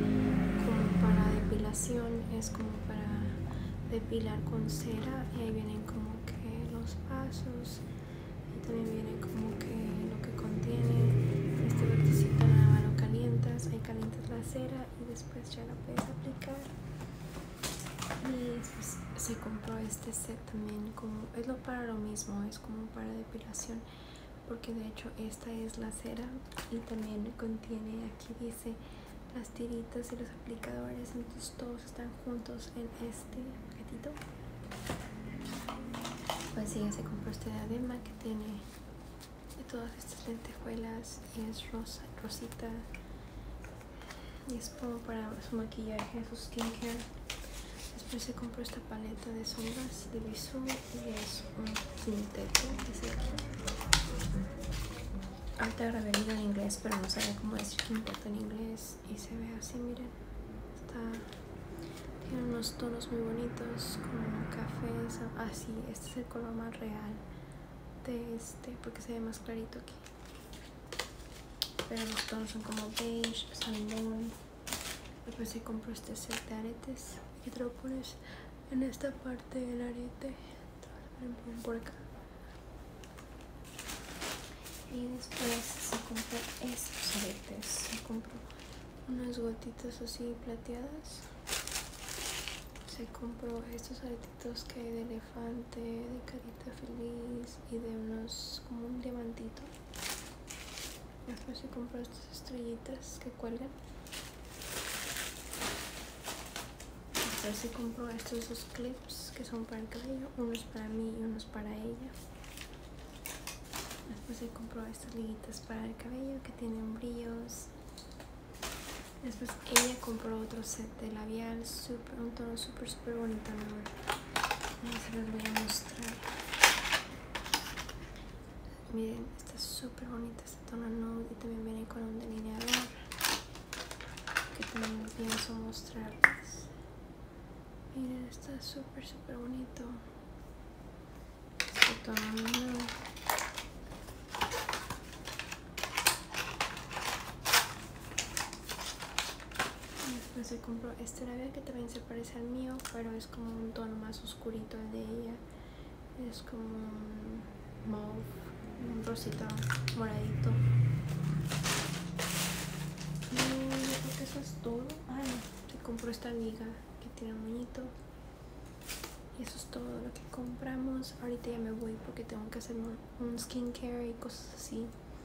como para depilación, es como para depilar con cera y ahí vienen como que los pasos y también viene como que lo que contiene este botecito nada más lo calientas, ahí calientas la cera y después ya la puedes aplicar. Y se compró este set también como es lo para lo mismo, es como para depilación porque de hecho esta es la cera y también contiene aquí dice las tiritas y los aplicadores entonces todos están juntos en este paquetito. Pues sí, se compró este diadema que tiene todas estas lentejuelas y es rosa, rosita y es como para su maquillaje, su skincare. Después se compró esta paleta de sombras de Bisú y es un quinteto, dice aquí Ahorita grabé en inglés, pero no sabía cómo decir quinteto en inglés. Y se ve así, miren. Está. Tiene unos tonos muy bonitos, como cafés. Así, ah, este es el color más real de este, porque se ve más clarito aquí. Pero los tonos son como beige, salmón. Después se compró este set de aretes. Y te lo pones en esta parte del arete. Por acá y después se compró estos aretes se compró unas gotitas así plateadas. Se compró estos aretitos que hay de elefante de carita feliz y de unos como un diamantito. Después se compró estas estrellitas que cuelgan. Después se compró estos dos clips que son para el cabello unos para mí y unos para ella Después se compró estas liguitas para el cabello que tienen brillos. Después ella compró otro set de labial, super, un tono súper, súper bonito, ¿no? se los voy a mostrar. Miren, está súper bonita este tono nude y también viene con un delineador que también pienso mostrarles. Miren, está súper, súper bonito. Este tono nude. Se compró este labial que también se parece al mío, pero es como un tono más oscurito el de ella. Es como un mauve, un rosita moradito. Y creo que eso es todo. Ah, se compró esta liga que tiene un moñito. Y eso es todo lo que compramos. Ahorita ya me voy porque tengo que hacer un, un skincare y cosas así.